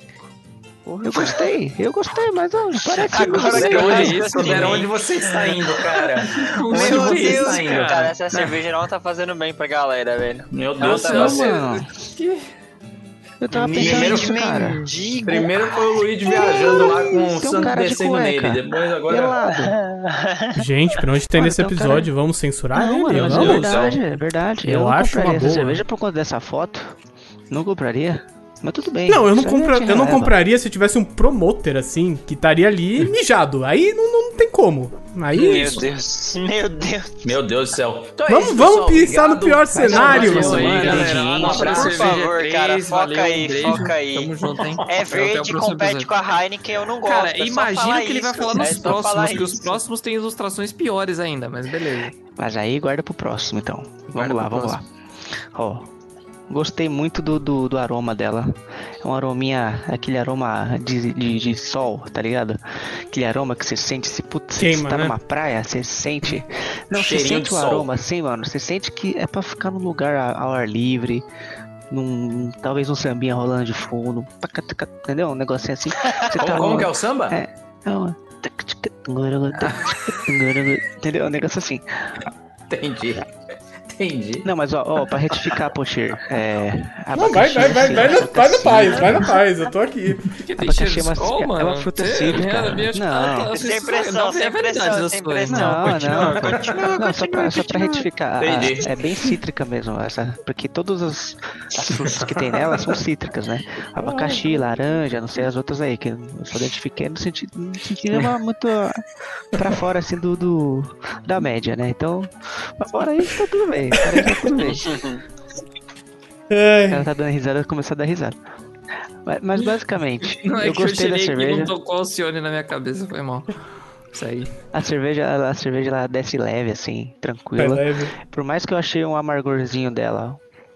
Eu gostei, eu gostei, mas ó, parece que né? Agora não que eu sei. olhei. Onde isso, Vera? Onde você está indo, cara? é Onde Meu você Deus, está indo? cara. essa cerveja não tá fazendo bem pra galera, velho. Meu Ela Deus do tá céu. Não, você- mano. Eu tava pensando Primeiro- nisso, cara. mendigo. Primeiro foi o Luigi viajando lá com Tem o um santo cara de descendo cueca. nele. Depois agora. Pelado. Gente, pra onde tem Mano, nesse então, cara- episódio? Vamos censurar não, ele? mano, mas é não. Vamos? verdade, é verdade. Eu não acho compraria uma essa boa. cerveja por conta dessa foto. Não compraria. Mas tudo bem. né, Não, eu não, Isso aí compra, te eu não releva. compraria se eu tivesse um promoter assim, que estaria ali mijado. Aí não, não tem como. Aí. Meu Deus. Meu Deus. Meu Deus do céu. Então é Vamos, isso, vamos pessoal. pensar no Obrigado. pior Vai cenário. salvar sua Aí, semana, galera, gente. lá Um na abraço. Por favor, cara, foca aí, foca aí. um Tamo junto, hein? É Até o verde, próximo compete episódio. com a Heineken, eu não gosto. é Cara, só imagina falar o que ele vai isso. falar É nos só falar próximos, que os isso. próximos têm ilustrações piores ainda, mas beleza. Mas aí guarda pro próximo, então. Guarda Vamos pro lá, vamos lá. Ó, gostei muito do, do, do aroma dela. É um arominha, aquele aroma de, de, de sol, tá ligado? Aquele aroma que você sente, se putz, você Queima, tá né? numa praia, você sente. Não, você Cheirinho sente de o sol. aroma assim, mano. Você sente que é pra ficar num lugar a- ao ar livre. Num, talvez um sambinha rolando de fundo. taca, taca, Entendeu? Um negocinho assim. Você Como, tá como numa- que é o samba? É. não, taca, taca, tungurungu, taca, taca, tungurungu, Entendeu? Um negócio assim. Entendi. Entendi. Não, mas ó, ó pra retificar, Pocher, é. Não, vai, vai, vai, vai, na- vai na paz, vai na paz, eu tô aqui. Porque Abacaxi é uma- é uma fruta Você- cítrica, minha- cara. minha- Não. ah, tá, Sem isso- pressão, não, sem é verdade pressão, das sem coisas. pressão. Não, continua, não, não, só pra, só pra retificar. a- Entendi. é bem cítrica mesmo, essa, porque todas as, as frutas que tem nela são cítricas, né? Ah. Abacaxi, laranja, não sei as outras aí, que eu só identifiquei no sentido, no sentido uma- muito ah, pra fora, assim, do, do- da média, né? Então, pra fora isso tá tudo bem, pra isso tá tudo bem. Ai. Ela tá dando risada, começou a dar risada. Mas, mas basicamente, Não, é eu que eu gostei cheguei da aqui e cerveja. não tocou Alcione na minha cabeça, foi mal. Isso aí. É A cerveja, a cerveja ela desce leve, assim, Vai tranquila. leve. Por mais que eu achei um amargorzinho dela,